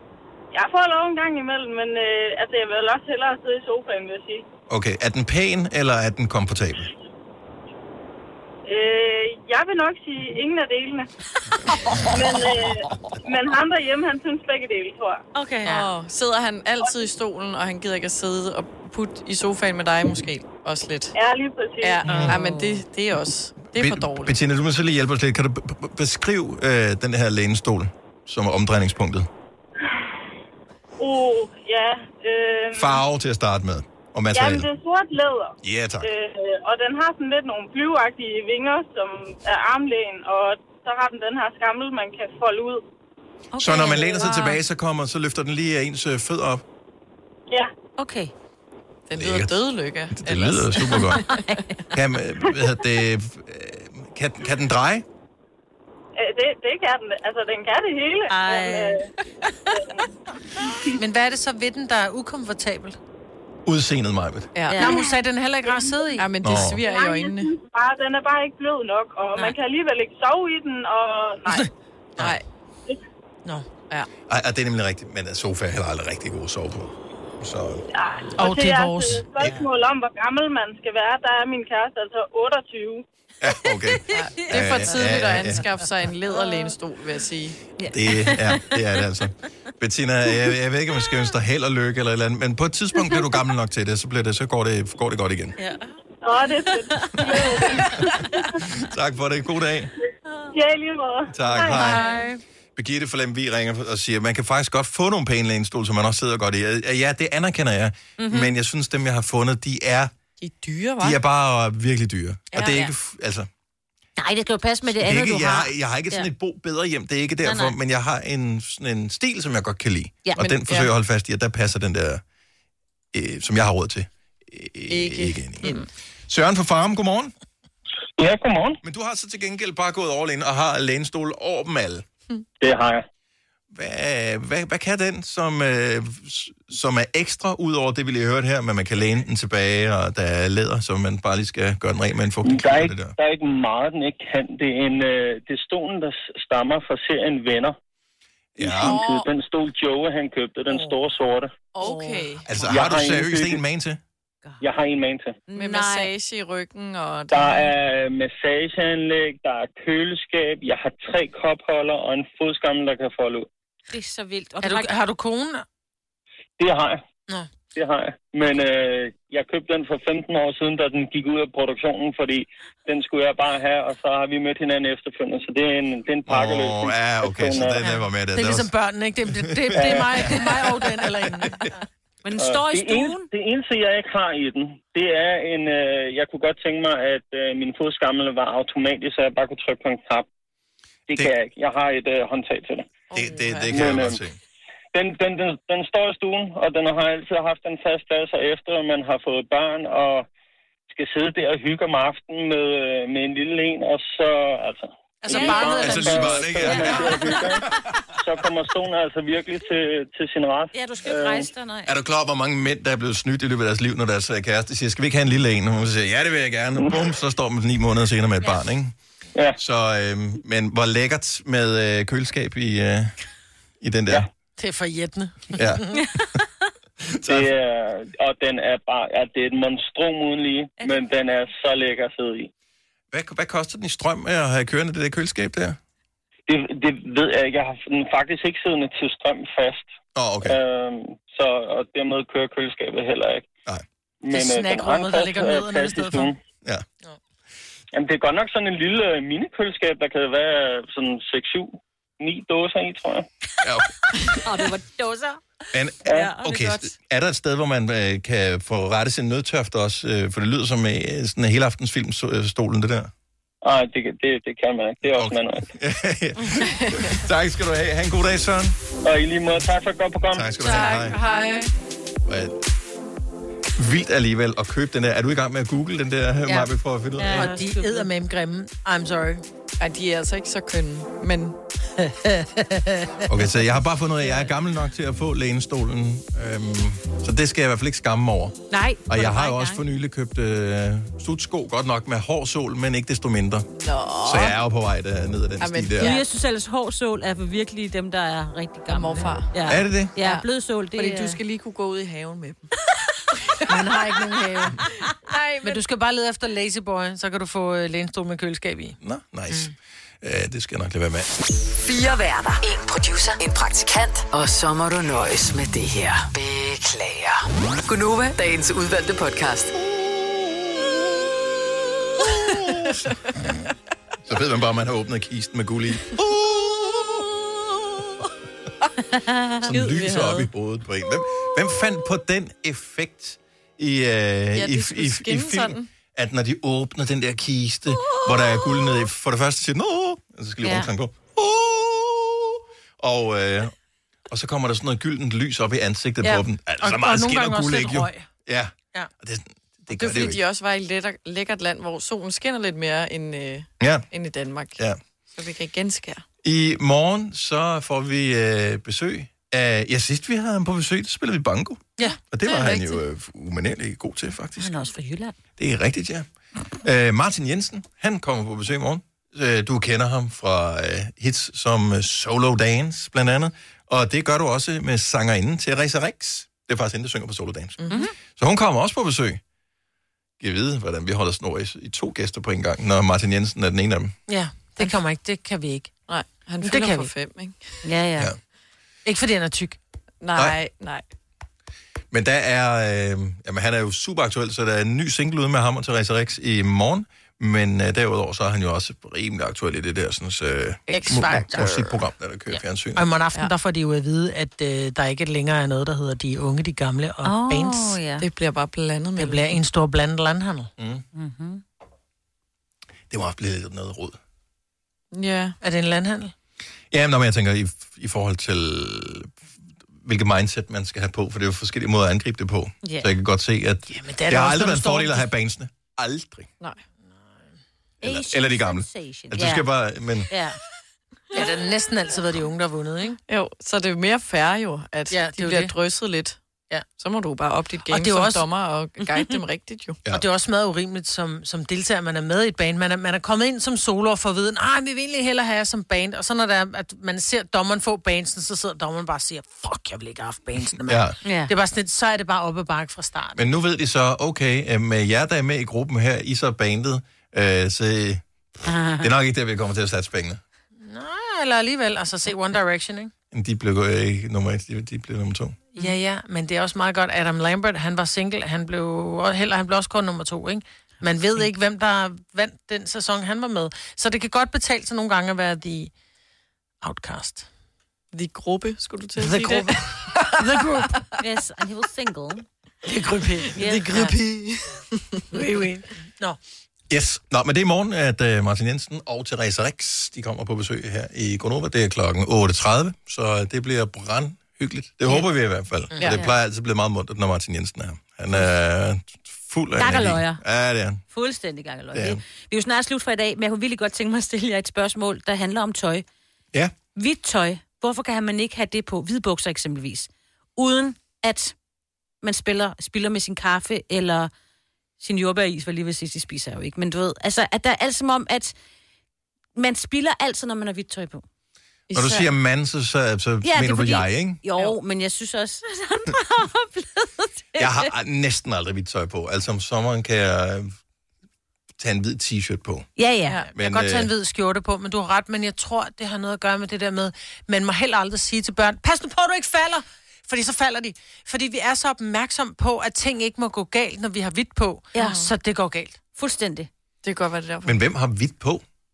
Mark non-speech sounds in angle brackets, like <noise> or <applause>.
jeg får lov en gang imellem, men øh, altså, jeg vil også hellere sidde i sofaen, vil jeg sige. Okay, er den pæn, eller er den komfortabel? Øh, jeg vil nok sige ingen af <laughs> delene. men, øh, men ham derhjemme, han synes begge dele, tror jeg. Okay, ja. oh, sidder han altid i stolen, og han gider ikke at sidde og putte i sofaen med dig måske også lidt? Ja, lige præcis. Mm. Ja, ja men det, det er også... Det er for Be- dårligt. Bettina, du må så lige hjælpe os lidt. Kan du b- b- beskrive øh, den her lænestol, som er omdrejningspunktet? Uh, ja. Øh, Farve til at starte med, og Jamen, materiale. det er sort læder. Ja, tak. Øh, og den har sådan lidt nogle flyveagtige vinger, som er armlæn, og så har den den her skammel, man kan folde ud. Okay, så når man læner sig tilbage, så kommer, så løfter den lige ens øh, fødder op. Ja. Okay. Den Lækkert. dødlykke. Det lyder super godt. Kan, man- hvad hedder det, øh, kan, kan den dreje? <laughs> Øh, det, det kan den. Altså, den kan det hele. øh. Ej. Men, øh, <laughs> Men hvad er det så ved den, der er ukomfortabel? Udseendet, Majbet. Ja. Nå, men hun sagde, den er heller ikke rar at sidde i. Ja, men det Nå. sviger i øjnene. Bare, den er bare ikke blød nok, og nej. man kan alligevel ikke sove i den, og nej. nej. Nå. Ja. Ej, ej, det er nemlig rigtigt, men øh, sofa er heller aldrig rigtig god at sove på. Så, Og, Og til det er jeres, vores. øh, spørgsmål om, hvor gammel man skal være, der er min kæreste altså 28. ja, okay. <laughs> Det er for Ja, ja, tidligt ja, ja, at ja. anskaffe sig en læderlænestol, vil jeg sige. Det er, det er det altså. Bettina, jeg, jeg ved ikke, om jeg skal ønske dig held og lykke eller et eller andet, men på et tidspunkt bliver du gammel nok til det, så, bliver det, så går, det, går det godt igen. Ja. Nå, det er fedt. Tak for det. God dag. ja, i lige måde. Tak, hej. Birgitte fra Lemvi ringer og siger, at man kan faktisk godt få nogle pæne lænestol, som man også sidder godt i. Øh, Ja, det anerkender jeg, Mhm. mm-hmm. men jeg synes, dem, jeg har fundet, de er, De er dyre, var. de er bare øh, virkelig dyre. Ja, Ja, og det er ja. ikke, f- altså, Nej, det skal jo passe med det Det er andet, ikke, du jeg, har. jeg har ikke sådan ja. et bo bedre hjem, det er ikke Nej, derfor, nej, nej. nej. men jeg har en, sådan en stil, som jeg godt kan lide. Ja, Ja, og men- men, den forsøger ja. jeg at holde fast i, at der passer den der, øh, som jeg har råd til. Ikke. ikke Mm. Søren fra Farm, godmorgen. Ja, godmorgen. Men du har så til gengæld bare gået all in og har lænestol over dem alle. Mm. Det har jeg. Hvad, hvad, hvad kan den, som, øh, s- som er ekstra, ud over det, vi lige hørte her, men man kan læne den tilbage, og der er læder, så man bare lige skal gøre den ren med en fugtig Der klud er, og ikke, det der. der er ikke meget, den ikke kan. Det er, en, øh, det er stolen, der s- stammer fra serien Venner. I Ja. sin tid. Den stol Joe, han købte, den store sorte. Okay. Altså, har du seriøst indbygget- en man til? Jeg har en man til. Mm, Med massage i ryggen og... Der er massageanlæg, der er køleskab, jeg har tre kopholder og en fodskammel, der kan folde ud. Det er så vildt. Er du, har du kone? Det har jeg. Nå. Det har jeg. Men øh, jeg købte den for 15 år siden, da den gik ud af produktionen, fordi den skulle jeg bare have, og så har vi mødt hinanden efterfølgende. Så det er en, det er en pakkeløsning. Åh, ja, okay, så den der var med. Det er ligesom børnene, ikke? Det, det, det, det er mig, det er mig og den eller ingen. Men den står i det stuen. Eneste, det eneste, jeg ikke har i den, det er en... Øh, jeg kunne godt tænke mig, at øh, min fodskammel var automatisk, så jeg bare kunne trykke på en knap. Det, det kan jeg ikke. Jeg har et øh, håndtag til det. Det, det, det kan jeg Men, godt øh, se. Den, den, den, den står i stuen, og den har altid haft en fast plads, og efter man har fået børn, og skal sidde der og hygge om aftenen med, øh, med en lille en, og så... Altså, Altså barnet eller så, Altså lille så, er man der og hygger, ikke? så kommer stolen altså virkelig til, til sin ret. Øh, Ja, du skal ikke rejse dig, nej. Er du klar over, hvor mange mænd, der er blevet snydt i løbet af deres liv, når deres øh, kæreste siger, skal vi ikke have en lille en? Og hun siger, ja, det vil jeg gerne. Og bum, så står man ni måneder senere med et barn, ikke? Ja. Så, øh, men hvor lækkert med øh, køleskab i, øh, i den der. Det er for jættende. Ja. Det er, og den er bare, ja, det er et monstrum uden lige, men den er så lækker at sidde i. Hvad, hvad koster den i strøm at have kørende det der køleskab der? Det, det ved jeg ikke. Jeg har den faktisk ikke siddende til strøm fast. Oh, okay. øhm, så, og dermed kører køleskabet heller ikke. Nej. Men, øh, den har en snackrummet, der fast, ligger øh, nederne i plads stedet stuen. Ja. Jamen, det er godt nok sådan en lille øh, minikøleskab, der kan være øh, sådan 6, 7, 9 dåser i, tror jeg. Ja, <laughs> okay. Og det var dåser. Men, Ja, er, det er okay, godt. er der et sted, hvor man øh, kan få rettet sin nødtørft også? Øh, for det lyder som øh, sådan en helaftensfilmstolen, det der. Nej, det, kan- det, det kan man ikke. Det er også okay. <laughs> manuelt. tak skal du have. Ha' en god dag, Søren. Og i lige måde, tak for et godt program. Tak skal du have. Hej. Hej. Vildt alligevel at købe den der. Er du i gang med at google den der her, ja. for at finde ud af? Ja, og de æder med grimme. I'm sorry. Ja, de er altså ikke så kønne, <laughs> men... Okay, så jeg har bare fundet ud af, at jeg er gammel nok til at få lænestolen. Øhm, så det skal jeg i hvert fald ikke skamme mig over. Nej. Og jeg har jo også for nylig købt øh, sutsko, godt nok med hård sol, men ikke desto mindre. Nå. Så jeg er jo på vej der, ned ad den Amen. sti der. Ja. Jeg synes ellers, hård sål er for virkelig dem, der er rigtig gamle. morfar. Ja. Er det det? Ja, blød sål, det Fordi er... du skal lige kunne gå ud i haven med dem. <laughs> Man har ikke nogen have. Nej, men... men du skal bare lede efter Lazyboy, så kan du få øh, lænestol med køleskab i. Nå, nice. Mm. Øh, det skal jeg nok lade være med. Fire værter. En producer. En praktikant. Og så må du nøjes med det her. Beklager. Gunova, dagens udvalgte podcast. Så ved man bare, at man har åbnet kisten med guld i. Uh! Sådan lyser op i hovedet på en. Hvem, hvem fandt på den effekt i, øh, ja, i, det i, skulle i, i skinne film? sådan. Sådan. At når de åbner den der kiste, oh. hvor der er guld nede i, for det første siger den, "Åh!" og så skal de Ja. ja. på. Oh. Og, øh, og så kommer der sådan noget gyldent lys op i ansigtet Ja. på dem. Altså, Og- så og meget nogle skinner gange også guld lidt ikke jo. røg. Ja, Ja. og det, det Det, det er gør det jo fordi, ikke. de også var i et lækker, lækkert land, hvor solen skinner lidt mere end, øh, Ja. end i Danmark. Ja. Så vi kan genskære. I morgen, så får vi øh, besøg af... Ja, sidst vi havde ham på besøg, der spillede vi banko. Ja, Og det var han jo øh, umanerligt god til, faktisk. Han er også fra <laughs> Jylland. Det er rigtigt, ja. Øh, Martin Jensen, han kommer på besøg i morgen. Øh, du kender ham fra øh, hits som øh, Solo Dance, blandt andet. Og det gør du også med sangerinden Teresa Rex. Det er faktisk hende, der synger på Solo Dance. Mm. Mm-hmm. Så hun kommer også på besøg. Jeg ved, hvordan vi holder snor i, i to gæster på en gang, når Martin Jensen er den ene af dem. Ja, det kommer ikke. Det kan vi ikke. Nej, han Men det fylder kan for vi. fem, ikke? Ja, ja. Ja. Ikke fordi han er tyk. Nej, nej. Men der er, øh, jamen, han er jo super aktuel, så der er en ny single ude med ham og Therese Rex i morgen. Men øh, derudover, så er han jo også rimelig aktuel i det der sådan, så, øh, X-Factor. mu- musikprogram, der, der kører ja. fjernsyn. Og i morgen aften, ja. der får de jo at vide, at øh, der ikke længere er noget, der hedder de unge, de gamle og Åh, oh, bands. ja. Det bliver bare blandet med. Det bliver en stor blandet landhandel. Mm. Mm-hmm. Det må også blive lidt noget råd. Ja. Er det en landhandel? Ja, men, nå, men jeg tænker i, i forhold til, hvilket mindset man skal have på, for det er jo forskellige måder at angribe det på. Ja. Så jeg kan godt se, at ja, men det, der er det der har også, aldrig når været en du står- fordel at have bandsene. Aldrig. Nej. Eller, eller de gamle. Altså, sensation. det Ja. skal bare, men Ja. Ja, det har næsten altid været de unge, der har vundet, ikke? Jo, så det er jo mere fair jo, at Ja, ja, det er de jo bliver det. det. drysset lidt. Ja. Så må du bare op dit game Og det er jo som også- også... dommer og guide <laughs> dem rigtigt jo. Ja. Og det er også meget urimeligt som, som deltager, man er med i et band. Man er, man er kommet ind som solo og får at vide, nej, vi vil egentlig hellere have jer som band. Og så når der, er- at man ser dommeren få bandsen, så sidder dommeren bare og siger, fuck, jeg vil ikke have haft bandsen. Ja. Ja. Ja. Det er bare sådan lidt, så er det bare op ad bakke fra start. Men nu ved de så, okay, øh, med jer, der er med i gruppen her, I så er bandet, øh, <laughs> så det Ah. er nok ikke der, vi kommer til at satse pengene. Nej, eller alligevel, altså se One Direction, ikke? De blev øh, nummer et, de, de blev nummer to. Ja, ja, men det er også meget godt, Adam Lambert, han var single, han blev, og heller, han blev også kun nummer to, ikke? Man ved ikke, hvem der vandt den sæson, han var med. Så det kan godt betale sig nogle gange at være de outcast. The gruppe, skulle du til at The sige <laughs> gruppe. det? The group. Yes, and he was single. Det gruppe. Yes. Det gruppe. Oui, oui. Nå. Yes. Nå, men det er i morgen, at øh, Martin Jensen og Therese Rex, de kommer på besøg her i Gronova. Det er klokken 8.30, så det bliver brandhyggeligt. Det håber vi i hvert fald. Ja. Ja. Det plejer altid at blive meget muntert, når Martin Jensen er her. Han er fuld af Gakkerløjer. Ja, det er han. Fuldstændig gang eller Ja. ja. Vi er jo snart slut for i dag, men jeg kunne virkelig godt tænke mig at stille jer et spørgsmål, der handler om tøj. Ja. Hvidt tøj, hvorfor kan man ikke have det på? Hvide bukser eksempelvis. Uden at man spiller, spiller med sin kaffe eller sin jordbæris, hvad lige ved sidst, de spiser jeg jo ikke. Men du ved, altså, at der er alt som om, at man spiller altid, når man har hvidt tøj på. Når du siger mand, så, så, så ja, det mener er du fordi... jeg, <laughs> ikke? Jo, jo, men jeg synes også, <laughs> at andre har blevet det. Jeg har næsten aldrig hvidt tøj på. Altså om sommeren kan jeg øh, tage en hvid t-shirt på. Ja, ja. Men, jeg Men, kan godt tage en øh, hvid skjorte på, men du har ret, men jeg tror, det har noget at gøre med det der med, man må heller aldrig sige til børn, pas nu på, at du ikke falder, fordi så falder de. Fordi vi er så opmærksom på, at ting ikke må gå galt, når vi har hvidt på, ja. så det går galt. Fuldstændig. Det kan godt være det derfor. Men hvem har hvidt på?